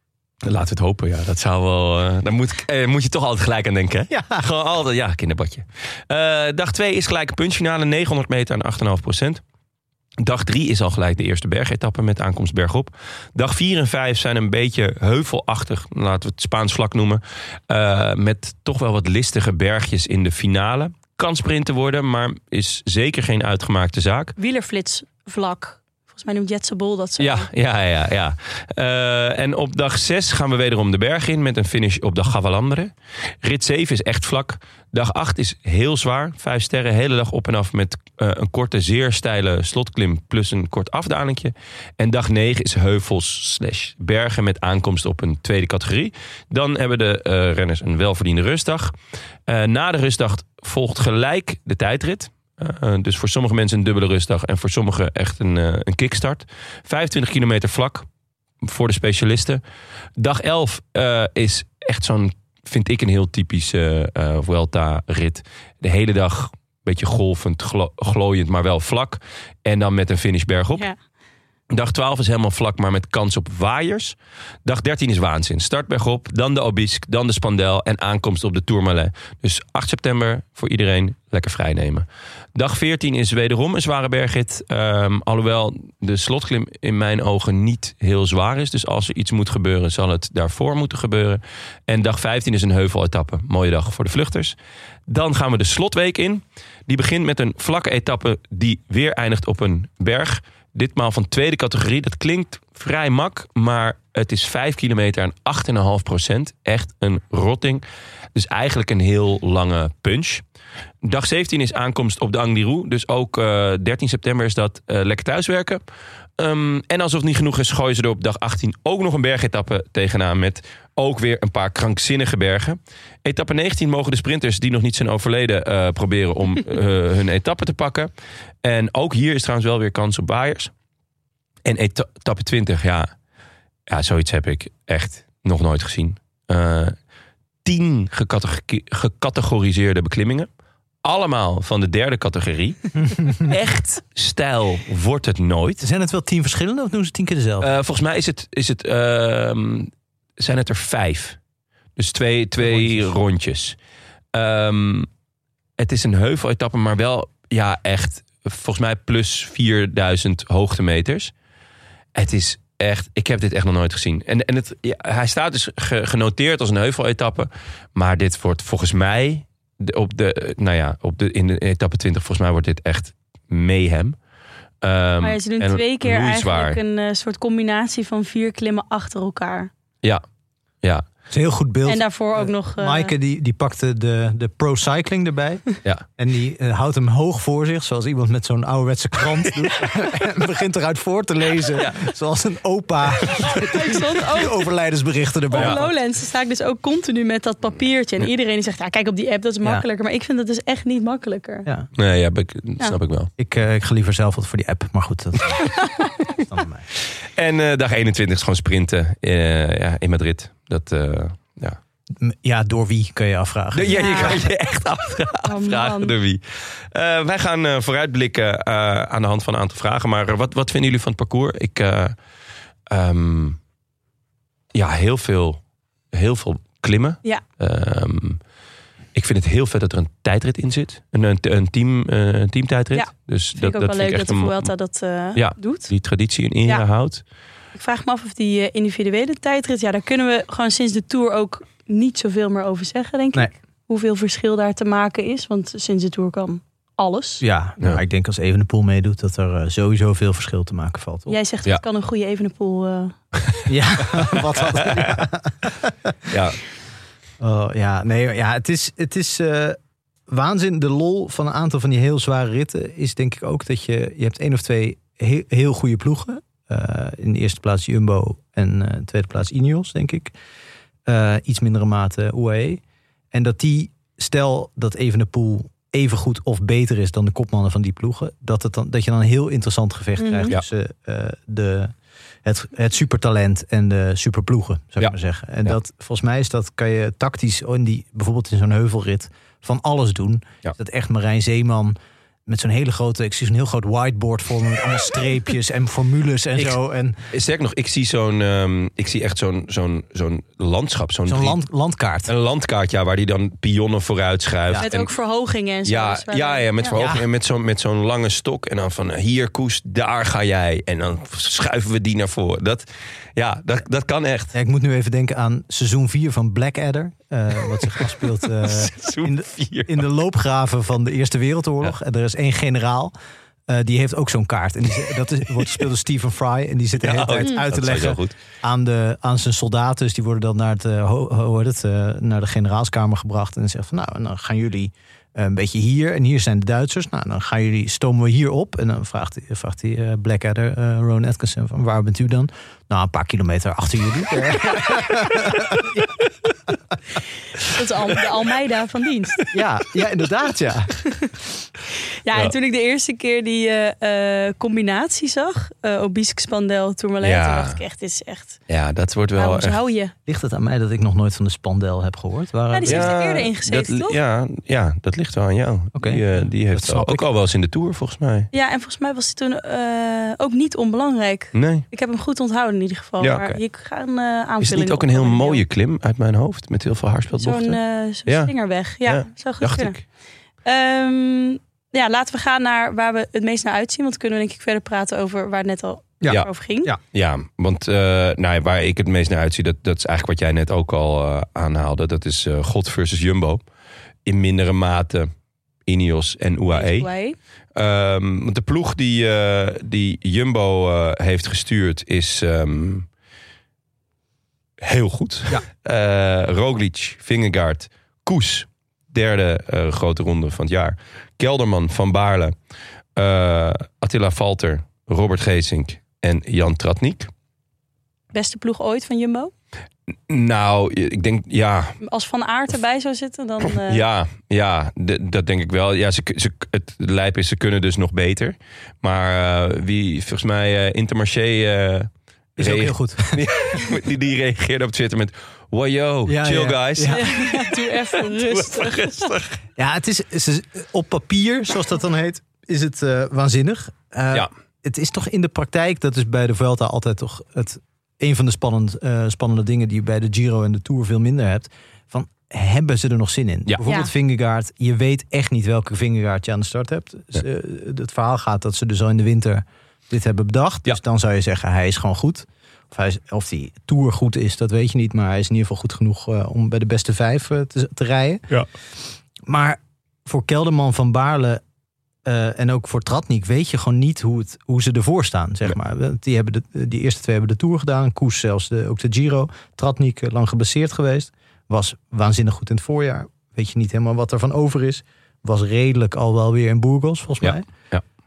Laten we het hopen, ja. Dat zou wel... eh, daar moet, ik- eh, moet je toch altijd gelijk aan denken, hè? Ja. Gewoon altijd, ja, kinderbadje. Eh, dag 2 is gelijk een punchfinale, 900 meter aan 8,5 procent. Dag 3 is al gelijk de eerste bergetappe met aankomst bergop. Dag 4 en 5 zijn een beetje heuvelachtig, laten we het Spaans vlak noemen. eh, met toch wel wat listige bergjes in de finale. Kan sprinten worden, maar is zeker geen uitgemaakte zaak. Wielerflitsvlak. Volgens mij noemt Jetse Bol dat zo. Ja, ja, ja. ja. Eh, en op dag 6 gaan we wederom de berg in met een finish op de Gavalanderen. Rit 7 is echt vlak. Dag 8 is heel zwaar. Vijf sterren, hele dag op en af met eh, een korte, zeer steile slotklim plus een kort afdalingje. En dag 9 is heuvels slash bergen met aankomst op een tweede categorie. Dan hebben de eh, renners een welverdiende rustdag. Eh, na de rustdag volgt gelijk de tijdrit. Eh, eh, dus voor sommige mensen een dubbele rustdag en voor sommigen echt een, eh, een kickstart. 25 kilometer vlak voor de specialisten. Dag 11 eh, is echt zo'n, vind ik, een heel typische eh Vuelta-rit. De hele dag beetje golvend, glo- glooiend, maar wel vlak. En dan met een finish bergop. Ja. Dag 12 is helemaal vlak, maar met kans op waaiers. Dag 13 is waanzin. Start bergop, dan de Obisque, dan de Spandel en aankomst op de Tourmalet. Dus 8 september voor iedereen lekker vrijnemen. Dag 14 is wederom een zware bergrit. Ehm, alhoewel de slotklim in mijn ogen niet heel zwaar is. Dus als er iets moet gebeuren, zal het daarvoor moeten gebeuren. En dag 15 is een heuveletappe. Mooie dag voor de vluchters. Dan gaan we de slotweek in. Die begint met een vlakke etappe die weer eindigt op een berg. Ditmaal van tweede categorie. Dat klinkt vrij mak, maar het is 5 kilometer en 8,5 procent. Echt een rotting. Dus eigenlijk een heel lange punch. Dag 17 is aankomst op de Angliru. Dus ook eh, 13 september is dat eh, lekker thuiswerken. Ehm, en alsof het niet genoeg is, gooien ze er op dag 18 ook nog een bergetappe tegenaan. Met ook weer een paar krankzinnige bergen. Etappe 19 mogen de sprinters die nog niet zijn overleden eh, proberen om eh, hun etappe te pakken. En ook hier is trouwens wel weer kans op waaiers. En eta- etappe 20, ja. Ja, zoiets heb ik echt nog nooit gezien. Eh, tien gecatege- gecategoriseerde beklimmingen. Allemaal van de derde categorie. echt stijl wordt het nooit. Zijn het wel tien verschillende of doen ze tien keer dezelfde? Eh, volgens mij is het, is het, ehm, zijn het er vijf. Dus twee, twee rondjes. Rondjes. Ehm, het is een heuveletappe, maar wel ja, echt volgens mij plus 4000 hoogtemeters. Het is echt, ik heb dit echt nog nooit gezien. En, en het, ja, hij staat dus ge- genoteerd als een heuveletappe. Maar dit wordt volgens mij de- op de, eh, nou ja, op de, in de etappe 20, volgens mij wordt dit echt mayhem. Ehm, Maar ja, ze doen en twee keer loeizwaar. eigenlijk een eh, soort combinatie van vier klimmen achter elkaar. Ja. Het is een heel goed beeld. En daarvoor ook nog... eh, Maaike die, die pakte de, de pro-cycling erbij. Ja. En die eh, houdt hem hoog voor zich, zoals iemand met zo'n ouderwetse krant doet. en begint eruit voor te lezen, zoals een opa. ik stond ook Die overlijdensberichten erbij. Op Ja. Lowlands sta ik dus ook continu met dat papiertje. En iedereen die zegt, ja, kijk op die app, dat is Ja. makkelijker. Maar ik vind dat dus echt niet makkelijker. Ja. Nee, ja, ik, dat Ja. snap ik wel. Ik, eh, ik ga liever zelf wat voor die app, maar goed, dat is dan aan mij. En eh, dag 21 is gewoon sprinten eh, ja, in Madrid. Dat, eh, ja. M- Ja, door wie kun je afvragen. ja, je Ja. kan je echt afvra- afvragen Oh, man. door wie. Eh, wij gaan eh, vooruitblikken eh, aan de hand van een aantal vragen. Maar eh, wat, wat vinden jullie van het parcours? Ik, eh, ehm, ja, heel veel, heel veel klimmen. Ja. Ehm, ik vind het heel vet dat er een tijdrit in zit. Een, een, een team, eh, een teamtijdrit. Ja, dus Vind ik ook wel leuk dat de een- Vuelta dat eh, Ja. doet. die traditie in ere Ja. houdt. Ik vraag me af of die eh, individuele tijdrit... Ja, daar kunnen we gewoon sinds de Tour ook niet zoveel meer over zeggen, denk Nee. ik. Hoeveel verschil daar te maken is. Want sinds de Tour kan alles. Ja, nou, Ja. ik denk als Evenepoel meedoet dat er eh, sowieso veel verschil te maken valt. Op. Jij zegt, Ja. het kan een goede Evenepoel... eh Ja, wat had ja. Ja, Oh, ja, nee, ja, het is, het is eh, waanzin. De lol van een aantal van die heel zware ritten is denk ik ook dat je, je hebt één of twee heel, heel goede ploegen. Eh, in de eerste plaats Jumbo en eh, in de tweede plaats Ineos, denk ik. Eh, iets mindere mate UAE. En dat die, stel dat Evenepoel even goed of beter is dan de kopmannen van die ploegen, dat, het dan, dat je dan een heel interessant gevecht Mhm. krijgt Ja. tussen eh, de, het, het supertalent en de superploegen, zou Ja. ik maar zeggen. En Ja. dat, volgens mij is dat, kan je tactisch in die, bijvoorbeeld in zo'n heuvelrit van alles doen. Ja. Is dat echt Marijn Zeeman met zo'n hele grote, ik zie zo'n heel groot whiteboard voor me met allemaal streepjes en formules en Ik- zo. En Sterker nog, ik zie, zo'n, ehm, ik zie echt zo'n, zo'n, zo'n landschap. Zo'n, zo'n drie- land, landkaart. Een landkaart, ja, waar die dan pionnen vooruit schuift. Met En- ook verhogingen en zo. Ja, Dus wel- ja, ja, met verhoging Ja. en met zo'n met zo'n lange stok. En dan van eh, hier, Koes, daar ga jij. En dan schuiven we die naar voren. Dat, ja, dat, dat kan echt. Ja, ik moet nu even denken aan seizoen 4 van Blackadder. eh, wat zich afspeelt eh, in, Seizoen de, vier. in de loopgraven van de Eerste Wereldoorlog. En er is één generaal. eh, die heeft ook zo'n kaart. En die, zit- dat is, wordt gespeeld door Stephen Fry. En die zit de Ja, hele oh, tijd mm. uit te dat is leggen wel goed. aan, de, aan zijn soldaten. Dus die worden dan naar, het, eh, ho- ho- hoe heet het, eh, naar de generaalskamer gebracht. En zegt van nou, en dan gaan jullie eh, een beetje hier. En hier zijn de Duitsers. Nou, dan gaan jullie, stomen we hier op. En dan vraagt, vraagt die eh, Blackadder, eh, Rowan Atkinson, van waar bent u dan? Nou, een paar kilometer achter jullie. Eh, Dat is al, de Almeida van dienst. ja, ja, inderdaad, ja. Ja, Ja. en toen ik de eerste keer die eh, eh, combinatie zag, eh obisque spandel, tourmalet, Ja. toen dacht ik echt, dit is echt, Ja, dat wordt wel waarom echt- hou je? Ligt het aan mij dat ik nog nooit van de spandel heb gehoord? Waar, Ja, Nou, die is ja, echt er eerder in gezeten, dat, toch? Ja, ja, dat ligt wel aan jou. Oké. Die, eh, die heeft Dat snap al- ook ik. al wel eens in de Tour, volgens mij. Ja, en volgens mij was hij toen eh, ook niet onbelangrijk. Nee. Ik heb hem goed onthouden in ieder geval. Ja, maar oké. je kan eh aanvulling. Is het niet ook een heel mooie klim uit mijn hoofd? Met heel veel Zo'n haarspeldbochten? eh, zo'n Ja. slingerweg. Ja, Ja, zou goed Dacht kunnen. ik. Ehm, ja, laten we gaan naar waar we het meest naar uitzien. Want dan kunnen we denk ik verder praten over waar het net al Ja. over ging. Ja. Ja, want eh, nou ja, waar ik het meest naar uitzie, dat, dat is eigenlijk wat jij net ook al eh, aanhaalde. Dat is eh, God versus Jumbo. In mindere mate Ineos en E. UAE. Huawei. Ehm, want de ploeg die, eh, die Jumbo eh, heeft gestuurd is ehm, heel goed. Ja. Eh, Roglic, Vingegaard, Koes, derde eh, grote ronde van het jaar. Kelderman, Van Baarle, eh, Attila Valter, Robert Geesink en Jan Tratnik. Beste ploeg ooit van Jumbo. Nou, ik denk, ja, Als Van Aert erbij zou zitten, dan... eh, Ja, ja d- dat denk ik wel. Ja, ze, ze, het lijp is, ze kunnen dus nog beter. Maar eh, wie, volgens mij, eh, Intermarché... eh, is ook reage- heel goed. die, die reageerde op Twitter met... Wow, yo, Ja, chill ja. guys. Ja. Doe even rustig. Ja, het is, het is- op papier, zoals dat dan heet, is het eh, waanzinnig. Eh, Ja. Het is toch in de praktijk, dat is bij de Vuelta altijd toch het, een van de spannend, eh, spannende dingen die je bij de Giro en de Tour veel minder hebt. Van hebben ze er nog zin in? Ja. Bijvoorbeeld Ja. Vingegaard. Je weet echt niet welke Vingegaard je aan de start hebt. Dus, eh, het verhaal gaat dat ze dus al in de winter dit hebben bedacht. Dus Ja. dan zou je zeggen, hij is gewoon goed. Of, hij is, of die Tour goed is, dat weet je niet. Maar hij is in ieder geval goed genoeg eh, om bij de beste vijf eh, te, te rijden. Ja. Maar voor Kelderman van Baarle eh, en ook voor Tratnik weet je gewoon niet hoe, het, hoe ze ervoor staan, zeg maar. Want Die, hebben de, die eerste twee hebben de Tour gedaan. Koes zelfs de, ook de Giro. Tratnik eh, lang geblesseerd geweest. Was waanzinnig goed in het voorjaar. Weet je niet helemaal wat er van over is. Was redelijk al wel weer in Burgos, volgens Ja, mij. ja.